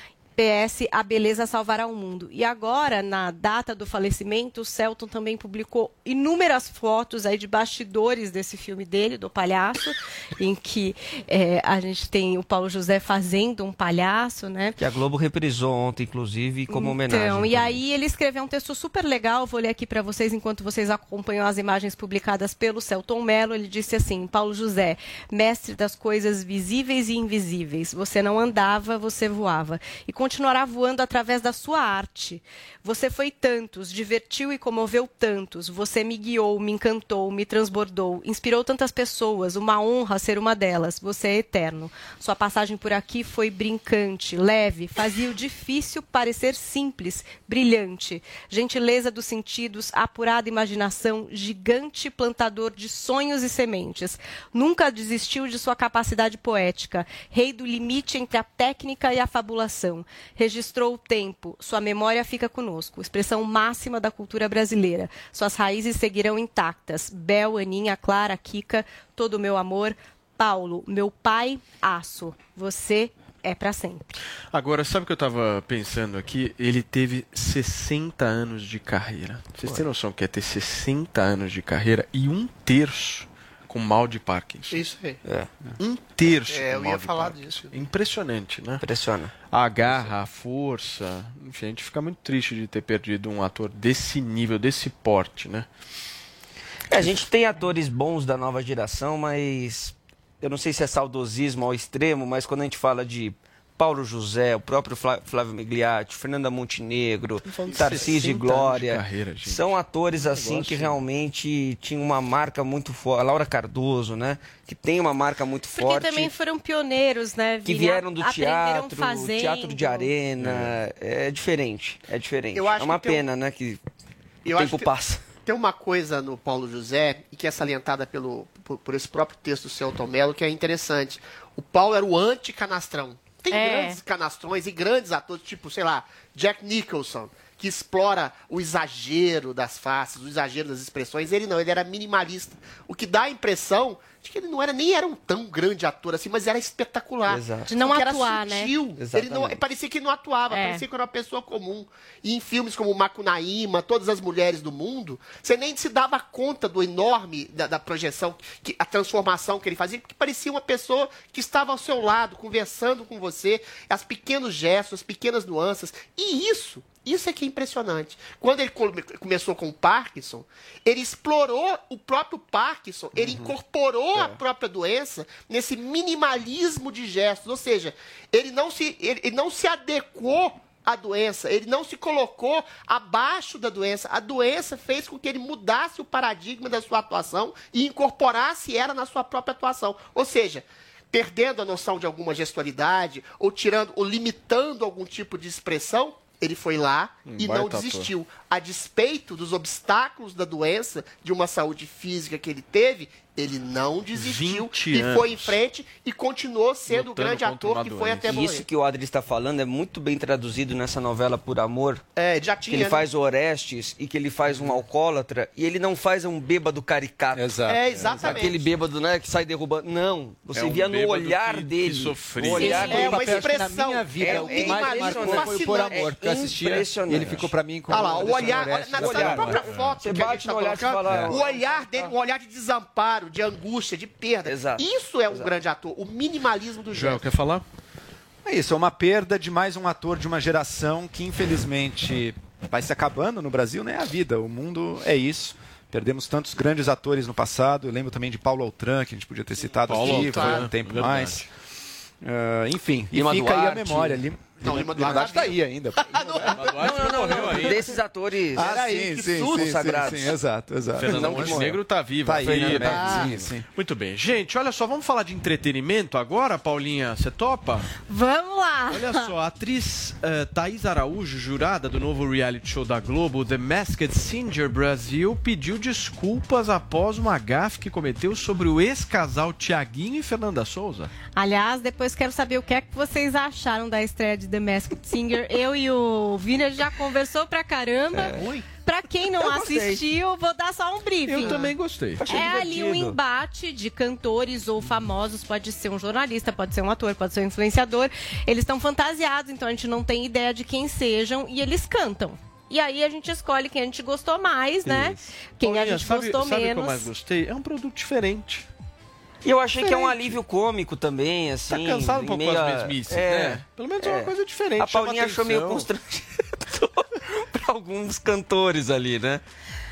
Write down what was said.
PS, a beleza salvará o mundo. E agora, na data do falecimento, o Celton também publicou inúmeras fotos aí de bastidores desse filme dele, do palhaço, em que eh, a gente tem o Paulo José fazendo um palhaço, né? Que a Globo reprisou ontem, inclusive, como homenagem. Então, e aí ele escreveu um texto super legal, vou ler aqui para vocês enquanto vocês acompanham as imagens publicadas pelo Celton Mello. Ele disse assim: Paulo José, mestre das coisas visíveis e invisíveis. Você não andava, você voava. E continuará voando através da sua arte. Você foi tantos, divertiu e comoveu tantos. Você me guiou, me encantou, me transbordou, inspirou tantas pessoas. Uma honra ser uma delas. Você é eterno. Sua passagem por aqui foi brincante, leve, fazia o difícil parecer simples, brilhante. Gentileza dos sentidos, apurada imaginação, gigante plantador de sonhos e sementes. Nunca desistiu de sua capacidade poética, rei do limite entre a técnica e a fabulação. Registrou o tempo, sua memória fica conosco, expressão máxima da cultura brasileira. Suas raízes seguirão intactas. Bel, Aninha, Clara, Kika, todo o meu amor. Paulo, meu pai, aço. Você é para sempre. Agora, sabe o que eu tava pensando aqui? Ele teve 60 anos de carreira. Vocês têm noção que é ter 60 anos de carreira e um terço com mal de Parkinson? Isso aí. Um terço É, com eu mal ia de falar Parkinson. disso. Impressionante, né? Impressiona. A garra, a força. Enfim, a gente fica muito triste de ter perdido um ator desse nível, desse porte, né? É, a gente tem atores bons da nova geração, mas eu não sei se é saudosismo ao extremo, mas quando a gente fala de Paulo José, o próprio Flá- Flávio Migliatti, Fernanda Montenegro, Tarcísio 60 de anos Glória, carreira, são atores assim negócio- que realmente tinham uma marca muito forte. A Laura Cardoso, né? Que tem uma marca muito Porque forte. também foram pioneiros, né? que vieram do Aprenderam teatro, fazendo. teatro de arena, é, diferente, é diferente. Eu acho é uma que tem um- pena, né, que Eu o acho tempo que passa. Tem uma coisa no Paulo José, e que é salientada pelo, por, por esse próprio texto do Celton Mello, que é interessante. O Paulo era o anti-canastrão. Tem É. grandes canastrões e grandes atores, tipo, sei lá, Jack Nicholson, que explora o exagero das faces, o exagero das expressões. Ele não, ele era minimalista. O que dá a impressão que ele não era nem era um tão grande ator assim, mas era espetacular. Exato. De não Porque era atuar, né? sutil. Ele não, parecia que não atuava, É. parecia que era uma pessoa comum. E em filmes como Macunaíma, Todas as Mulheres do Mundo, você nem se dava conta do enorme, da, da projeção, que, a transformação que ele fazia, porque parecia uma pessoa que estava ao seu lado, conversando com você, as pequenos gestos, as pequenas nuances. E isso, isso é que é impressionante. Quando ele come- começou com o Parkinson, ele explorou o próprio Parkinson, ele incorporou a própria doença nesse minimalismo de gestos. Ou seja, ele não se, ele, ele não se adequou à doença, ele não se colocou abaixo da doença. A doença fez com que ele mudasse o paradigma da sua atuação e incorporasse ela na sua própria atuação. Ou seja, perdendo a noção de alguma gestualidade, ou tirando, ou limitando algum tipo de expressão, ele foi lá Um e não ator. A despeito dos obstáculos da doença, de uma saúde física que ele teve, ele não desistiu 20 e foi em frente e continuou sendo o grande ator uma que foi até E morrer. Isso que o Adri está falando é muito bem traduzido nessa novela Por Amor. É, já Que tinha, ele né? faz o Orestes e que ele faz um alcoólatra e ele não faz um bêbado caricato. Exato. É, exatamente. Aquele bêbado, né, que sai derrubando. Não, você É um via no olhar que- que dele. sofria. No olhar É dele. uma papel, acho que na expressão. minha vida, É o que mais marcou foi o Por. Amor, que eu. Impressionante. E ele ficou pra mim como Olha lá, o olhar, olha, na, da na própria foto Você que a gente tá no olhar colocando, fala, o olhar dele, um olhar de desamparo, de angústia, de perda. Exato. Isso é um grande ator, o minimalismo do Joel, gesto. quer falar? É isso, é uma perda de mais um ator de uma geração que infelizmente vai se acabando no Brasil, né? A vida, o mundo é isso. Perdemos tantos grandes atores no passado. Eu lembro também de Paulo Altran, que a gente podia ter citado Paulo aqui, Altran, foi um tempo verdade. mais. Ah, enfim, e fica aí a Duarte. memória. Lima, Não, Lima, Duarte tá aí ainda. Não, não, não, não. Desses atores Ah, sim, sim, sim, sim, sagrados. sim, exato, exato. Que Montenegro tá viva. Tá aí, né? né? Sim, sim. Muito bem. Gente, olha só, vamos falar de entretenimento agora, Paulinha? Você topa? Vamos lá. Olha só, a atriz uh, Thaís Araújo, jurada do novo reality show da Globo, The Masked Singer Brasil, pediu desculpas após uma gafe que cometeu sobre o ex-casal Tiaguinho e Fernanda Souza. Aliás, depois quero saber o que é que vocês acharam da estreia de The Masked Singer. Eu e o Vina já conversou pra caramba. Ui. Pra quem não Eu gostei. assistiu, vou dar só um briefing. Eu também gostei. Achei É ali um divertido. embate de cantores ou famosos, pode ser um jornalista, pode ser um ator, pode ser um influenciador. Eles estão fantasiados, então a gente não tem ideia de quem sejam e eles cantam. E aí a gente escolhe quem a gente gostou mais, né? Quem a Paulinha, gente sabe, gostou sabe o que menos. eu mais gostei? É um produto diferente. E eu achei que é um Diferente. alívio cômico também, assim. Tá cansado um pouco com meio as mesmices, é, né? Pelo menos é uma é. coisa diferente. A Paulinha achou meio constrangedor pra alguns cantores ali, né?